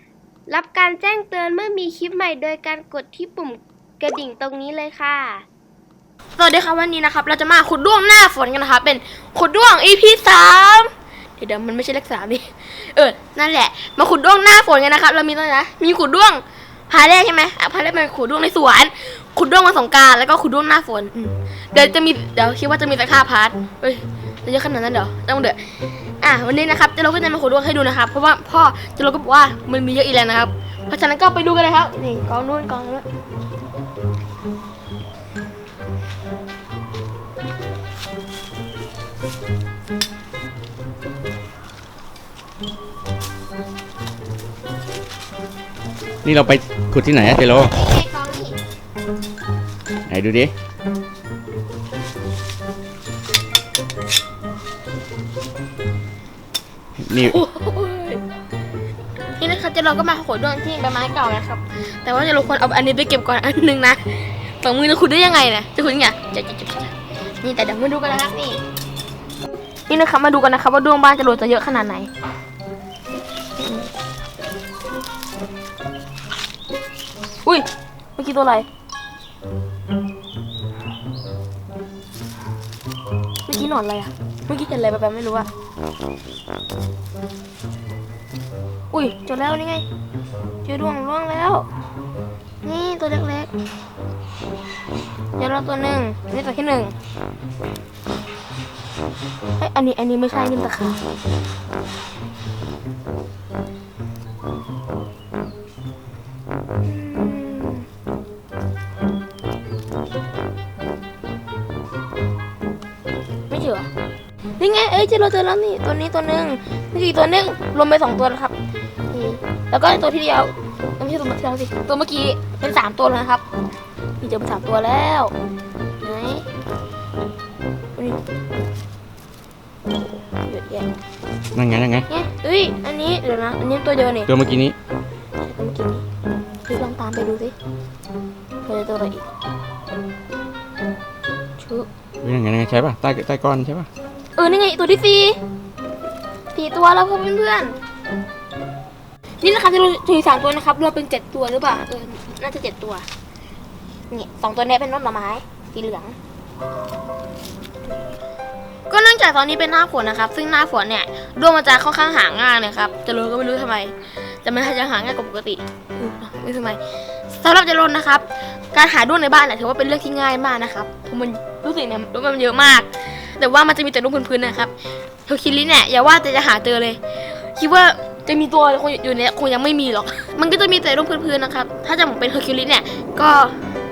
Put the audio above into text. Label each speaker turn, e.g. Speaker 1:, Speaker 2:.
Speaker 1: รับการแจ้งเตือนเมื่อมีคลิปใหม่โดยการกดที่ปุ่มกระดิ่งตรงนี้เลยค่ะ
Speaker 2: สวัสดีครับวันนี้นะครับ เราจะมาขุดด้วงหน้าฝนกันนะครับเป็นขุดด้วง EP สามเดี๋ยวเดี๋ยวมันไม่ใช่เลขสามนี่เออนั่นแหละ มาขุดด้วงหน้าฝนกันนะครับเรามีตัวนนะมีขุดด้วงพาแรกใช่ไหมอะพาแรกเป็นขุดด้วงในสวน ขุดด้วงวันสงการแล้วก็ขุดด้วงหน้าฝนเดี๋ยวจะมีเดี๋ยวคิดว่าจะมีสักห้าพาร์ทเฮ้ย จะเยอะขนาดนั้นเดี๋ยวต้องเดี๋ยวอะวันนี้นะครับเจะเราก็จะมาขุดด้วงให้ดูนะครับ เพราะว่าพ่อเจะเราก็บอกว่ามันมีเยอะอีกแล้วนะครับ เพราะฉะนั้นก็ไปดูกันเลยครับนี่กองนู้นกองนู้น
Speaker 3: นี่เราไปขุดที่ไหนอะเทโล
Speaker 1: นี่กองนี้
Speaker 3: ไหนดูดิ นี่
Speaker 2: นี่นะครับเจะเราก็มาขนด้วงที่ใบไม้เก่านะครับ แต่ว่าเจะเราควรเอาอันนี้ไปเก็บก่อนอันหนึงนะสองมือจะขุดได้ยังไงนะจะขุดยังไงจะจะจะจะนี่แต่เดี๋ยวมาดูกันนะครับนี่ นี่นะครับมาดูกันนะครับว่าดวงบ้านจะโรจะเยอะขนาดไหน อุ้ยเมื่อกี้ตัวอะไร เมื่อกี้หนอนอะไรอะ มื่อกี้เห็นอะไรแบบไม่รู้อะอุ้ยเจอแล้วนี่ไง เจอดวงร่วงแล้ว นี่ตัวเล็กๆเจอแล้วตัวหนึ่งนี่ตัวที่หนึ่งเฮ้ยอันนี้อันนี้ไม่ใช่นี่ตะขาบ นี่ไงเอ้ยเจอเราเจอแล้วนี่ตัวนี้ตัวหนึ่งนี่คืออีกตัวหนึ่งรวมไปสองตัวแล้วครับนี่แล้วก็ตัวที่เดียวไม่ใช่ตัวเมื่อกี้สิตัวเมื่อกี้เป็นสามตัวแล้วนะครับนี่เจอเป็นสามตัวแล้วไหนนี่เยอะแยะ
Speaker 3: นั่นไงนั่นไง
Speaker 2: เนี่ยเอ้ยอันนี้เดี๋ยวนะอันนี้ตัวเดียวนี่
Speaker 3: ตัวเมื่อกี้นี้
Speaker 2: ใช่ตัวเมื่อกี้นี้พี่ลองตามไปดูสิเจอตัวอะไรอีกชุ
Speaker 3: เฮ้ยนั่นไงนั่นไงใช่ป่ะใต้ใต้ก้อนใช่ป่ะ
Speaker 2: เออนี่ไงตัวที่สี่สี่ตัวแล้วครับเพื่อนนี่นะครับจะถือสามตัวนะครับรวมเป็นเจ็ดตัวหรือเปล่าเออน่าจะเจ็ดตัวนี่สองตัวนี้เป็นต้นไม้สีเหลืองก็เนื่องจากตอนนี้เป็นหน้าฝนนะครับ ซึ่งหน้าฝนเนี่ยดวงมันจะค่อนข้างหาง่ายนะครับจะรู้ก็ไม่รู้ทำไมแต่มันจะหาง่ายกว่าปกติไม่ทำไมสำหรับจะรนนะครับ การหาด้วงในบ้านเนี่ยถือว่าเป็นเรื่องที่ง่ายมากนะครับเพราะมันรู้สึกเนี่ยด้วงมันเยอะมาก แต่ว่ามันจะมีแต่ด้วงพื้นๆนะครับเทอร์คิลลิเนี่ยอย่าว่าแต่จะหาเจอเลย คิดว่าจะมีตัวคนอยู่เนี่ยคงยังไม่มีหรอก มันก็จะมีแต่ด้วงพื้นๆนะครับ ถ้าจะบอกเป็นเทอร์คิลลิเนี่ยก็